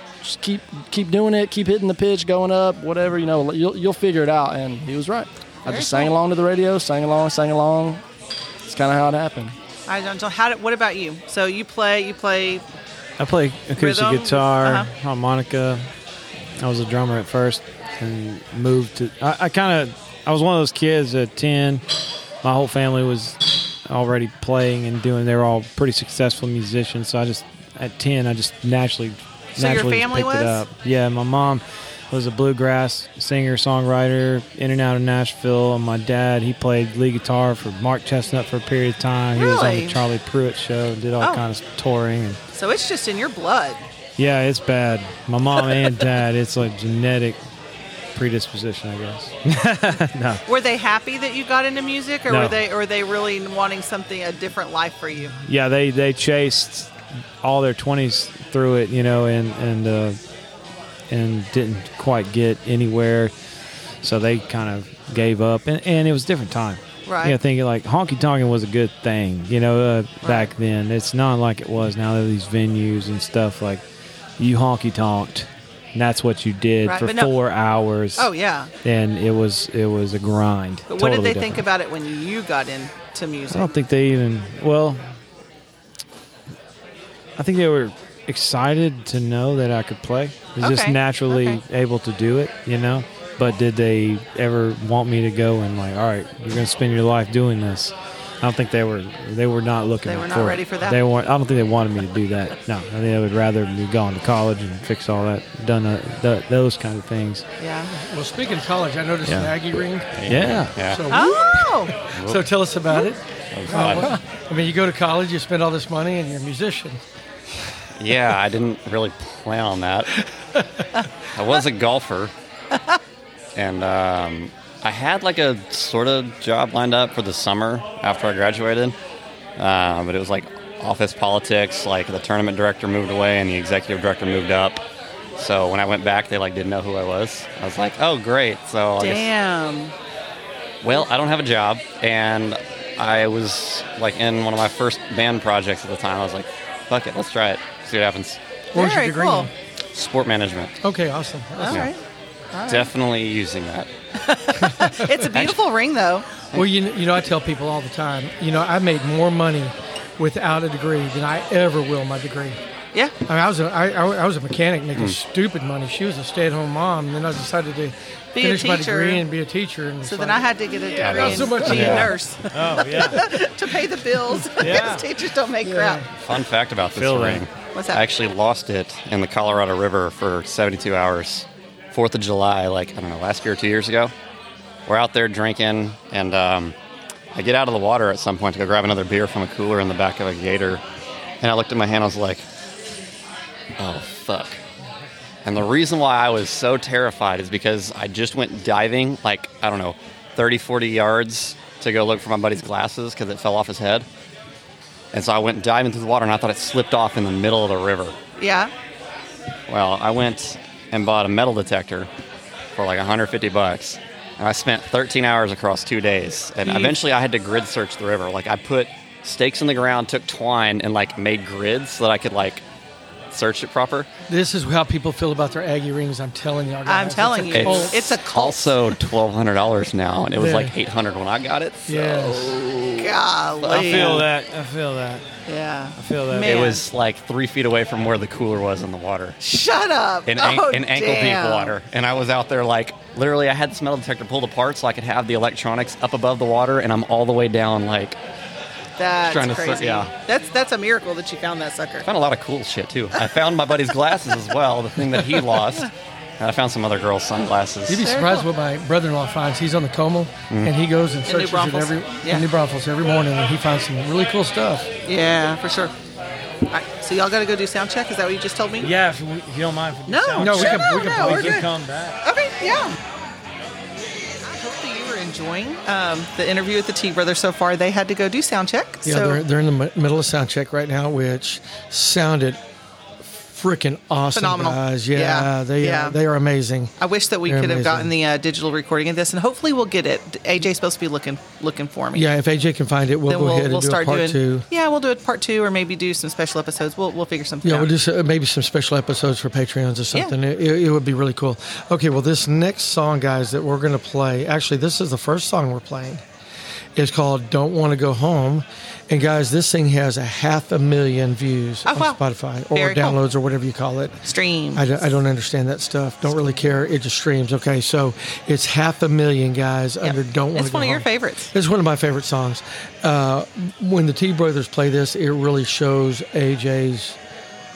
just keep keep doing it, keep hitting the pitch, going up, whatever you know, you'll you'll figure it out. And he was right. I just sang along to the radio, sang along, sang along. It's kind of how it happened. I don't know. How? Did, what about you? So you play you play I play acoustic Rhythm, guitar, uh-huh. harmonica. I was a drummer at first and moved to. I, I kind of. I was one of those kids at 10. My whole family was already playing and doing. They were all pretty successful musicians. So I just, at 10, I just naturally. So your naturally just family picked was? It up. Yeah, my mom was a bluegrass singer, songwriter, in and out of Nashville. And my dad, he played lead guitar for Mark Chestnut for a period of time. He was on Really? the Charlie Pruitt show and did all Oh. kinds of touring. And So it's just in your blood. yeah, it's bad. My mom and dad, it's like genetic predisposition, I guess. Were they happy that you got into music, or No. were they, or were they really wanting something a different life for you? Yeah, they they chased all their 20s through it, you know, and and uh, and didn't quite get anywhere. So they kind of gave up and, and it was a different time. Right. You know, thinking like honky tonking was a good thing, you know, uh, back then. It's not like it was now there are these venues and stuff like you honky tonked. And that's what you did Right, for but no- four hours. Oh yeah. and it was it was a grind. But what Totally did they different. think about it when you got into music? I don't think they even. Well, I think they were excited to know that I could play. I was just Okay, naturally okay. able to do it, you know. But did they ever want me to go and like, all right, you're going to spend your life doing this? I don't think they were. They were not looking. They were not for it. ready for that. They weren't. I don't think they wanted me to do that. No, I think they would rather be gone to college and fix all that, done uh, th- those kind of things. Yeah. Well, speaking of college, I noticed Yeah. an Aggie ring. Yeah. Yeah. So, Oh. so tell us about it. That was fun. I mean, you go to college, you spend all this money, and you're a musician. yeah, I didn't really plan on that. I was a golfer, and um, I had like a sort of job lined up for the summer after I graduated, uh, but it was like office politics. Like the tournament director moved away, and the executive director moved up. So when I went back, they like didn't know who I was. I was like, "Oh, great!" So I guess Damn. well, I don't have a job, and I was like in one of my first band projects at the time. I was like, "Fuck it, let's try it, see what happens." What was your Very degree cool. in? Sport management, Okay, awesome. All Yeah. right. definitely using that. It's a beautiful ring, though. Well, you know, you know, I tell people all the time, you know, I made more money without a degree than I ever will my degree. Yeah. I, mean, I was a, I, I, I was a mechanic making Hmm. stupid money. She was a stay-at-home mom. And then I decided to Be a finish my teacher. degree and be a teacher. And So it's then like- I had to get a degree not so and much- be Yeah. a nurse Oh yeah. to pay the bills. Yeah. Because teachers don't make crap. Fun fact about this Phil ring. ring. What's that? I actually lost it in the Colorado River for 72 hours. Fourth of July, like, I don't know, last year or two years ago. We're out there drinking, and um, I get out of the water at some point to go grab another beer from a cooler in the back of a gator. And I looked at my hand, I was like, oh, fuck. And the reason why I was so terrified is because I just went diving, like, I don't know, 30, 40 yards to go look for my buddy's glasses because it fell off his head. And so I went diving through the water and I thought it slipped off in the middle of the river. Yeah. Well, I went and bought a metal detector for like 150 bucks. And I spent 13 hours across two days. And eventually I had to grid search the river. Like I put stakes in the ground, took twine, and like made grids so that I could like search it proper. This is how people feel about their Aggie rings. I'm telling you. I'm telling you. Oh, It's- a cult. Also $1,200 now. And it was Yeah. like 800 when I got it. So yes. Golly. I feel that. I feel that. Yeah. I feel that. It Man. was like three feet away from where the cooler was in the water. Shut up. in, an- oh, in ankle damn. deep water. And I was out there like literally, I had this metal detector pulled apart so I could have the electronics up above the water, and I'm all the way down. Like, That's Trying to sur- crazy. yeah. That's that's a miracle that you found that sucker. found a lot of cool shit too. I found my buddy's glasses as well, the thing that he lost. And I found some other girl's sunglasses. You'd be Very surprised cool. what my brother-in-law finds. He's on the Como, Hmm. and he goes and New searches it Braunfels. every Yeah. in New Braunfels every morning, and he finds some really cool stuff. Yeah, for sure. All right, so y'all got to go do sound check. Is that what you just told me? Yeah, if you, if you don't mind. If No, sound No, we check. can- we can no, play. we're We good. can come back. Okay, yeah. I hope that you were enjoying um, the interview with the T Brothers so far. They had to go do sound check. Yeah, so they're, they're in the m- middle of sound check right now, which sounded freaking awesome, Phenomenal. guys. Yeah, Yeah, they yeah. Uh, they are amazing. I wish that we They're could have amazing. gotten the uh, digital recording of this, and hopefully we'll get it. AJ's supposed to be looking looking for me. Yeah, if AJ can find it, we'll Then go we'll, ahead and we'll do start a part doing. two. Yeah, we'll do a part two, or maybe do some special episodes. We'll we'll figure something Yeah, out. we'll do so, maybe some special episodes for Patreons or something. It, it, it would be really cool. Okay, well, this next song, guys, that we're going to play, actually, this is the first song we're playing. It's called Don't Want to Go Home. And, guys, this thing has a half a million views Oh, on wow. Spotify or Very cool. downloads or whatever you call it. Stream. I don't, I don't understand that stuff. Don't really care. It just streams. Okay, so it's half a million guys under Don't Want It's to Go one of your Home. favorites. It's one of my favorite songs. Uh, when the T Brothers play this, it really shows AJ's.